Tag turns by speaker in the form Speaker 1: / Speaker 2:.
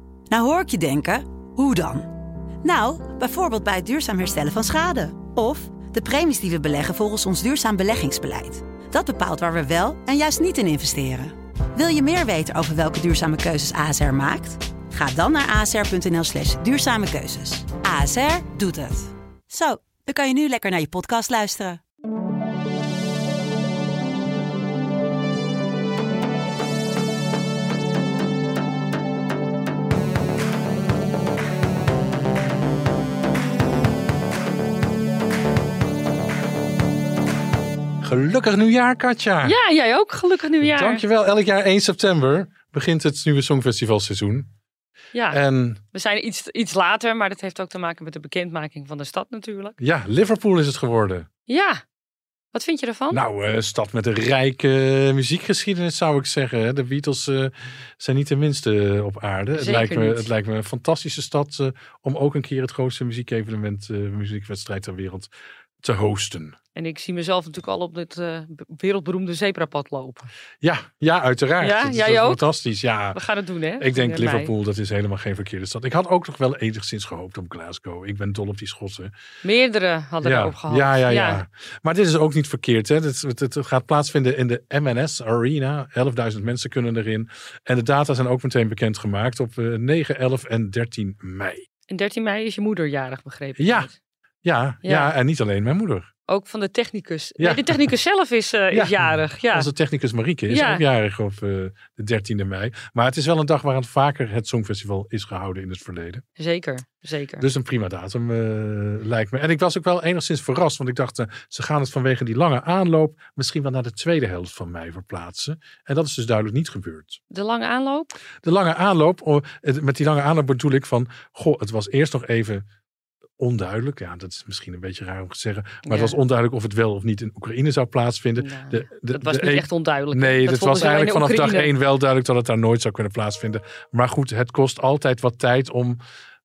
Speaker 1: Nou hoor ik je denken, hoe dan? Nou, bijvoorbeeld bij het duurzaam herstellen van schade. Of de premies die we beleggen volgens ons duurzaam beleggingsbeleid. Dat bepaalt waar we wel en juist niet in investeren. Wil je meer weten over welke duurzame keuzes ASR maakt? Ga dan naar asr.nl slash duurzame keuzes. ASR doet het. Zo, dan kan je nu lekker naar je podcast luisteren.
Speaker 2: Gelukkig nieuwjaar, Katja.
Speaker 3: Ja, jij ook. Gelukkig nieuwjaar.
Speaker 2: Dankjewel. Elk jaar 1 september begint het nieuwe Songfestivalseizoen.
Speaker 3: Ja,
Speaker 2: En
Speaker 3: we zijn iets, iets later, maar dat heeft ook te maken met de bekendmaking van de stad natuurlijk.
Speaker 2: ja, Liverpool is het geworden.
Speaker 3: Ja, wat vind je ervan?
Speaker 2: Nou, eh, stad met een rijke eh, muziekgeschiedenis zou ik zeggen. hè. De Beatles eh, zijn niet de minste eh, op aarde. Het
Speaker 3: Zeker
Speaker 2: lijkt, me,
Speaker 3: niet.
Speaker 2: het lijkt me een fantastische stad eh, om ook een keer het grootste muziekevenement, eh, muziekwedstrijd ter wereld te hosten.
Speaker 3: En ik zie mezelf natuurlijk al op dit eh, b- wereldberoemde zebrapad lopen.
Speaker 2: Ja, ja uiteraard.
Speaker 3: Ja,
Speaker 2: Dat is
Speaker 3: jij
Speaker 2: toch
Speaker 3: ook?
Speaker 2: Fantastisch, ja.
Speaker 3: We gaan het doen, hè? Eh,
Speaker 2: Ik denk
Speaker 3: Met mij.
Speaker 2: Liverpool, dat is helemaal geen verkeerde stad. Ik had ook nog wel enigszins gehoopt op Glasgow. Ik ben dol op die Schotten.
Speaker 3: Meerdere hadden
Speaker 2: ja.
Speaker 3: erop gehad.
Speaker 2: Ja, ja, ja, Maar dit is ook niet verkeerd. Hè? Het, het, het gaat plaatsvinden in de MNS Arena. 11.000 mensen kunnen erin. En de data zijn ook meteen bekendgemaakt op eh, 9, 11 en 13 mei.
Speaker 3: En 13 mei is je moeder jarig, begrepen.
Speaker 2: Ja. Ja, ja.
Speaker 3: Ja.
Speaker 2: en niet alleen mijn moeder.
Speaker 3: Ook van de technicus.
Speaker 2: Ja.
Speaker 3: Nee, de technicus zelf is, eh,
Speaker 2: Ja.
Speaker 3: is jarig. Ja.
Speaker 2: Onze technicus Marieke is
Speaker 3: Ja.
Speaker 2: ook jarig op eh, de 13e mei. Maar het is wel een dag waaraan vaker het Songfestival is gehouden in het verleden.
Speaker 3: Zeker, zeker.
Speaker 2: Dus een prima datum eh, lijkt me. En ik was ook wel enigszins verrast, want ik dacht, eh, ze gaan het vanwege die lange aanloop misschien wel naar de tweede helft van mei verplaatsen. En dat is dus duidelijk niet gebeurd.
Speaker 3: De lange aanloop?
Speaker 2: De lange aanloop, oh, het- met die lange aanloop bedoel ik van, goh, het was eerst nog even onduidelijk. Ja, dat is misschien een beetje raar om te zeggen, maar het
Speaker 3: Ja.
Speaker 2: was onduidelijk of het wel of niet in Oekraïne zou plaatsvinden.
Speaker 3: Nou,
Speaker 2: De, de,
Speaker 3: dat was
Speaker 2: de
Speaker 3: niet
Speaker 2: E-
Speaker 3: echt onduidelijk.
Speaker 2: Nee, dat,
Speaker 3: vonden
Speaker 2: was
Speaker 3: ze wel in
Speaker 2: eigenlijk vanaf dag
Speaker 3: Oekraïne.
Speaker 2: één wel duidelijk dat het daar nooit zou kunnen plaatsvinden. Maar goed, het kost altijd wat tijd om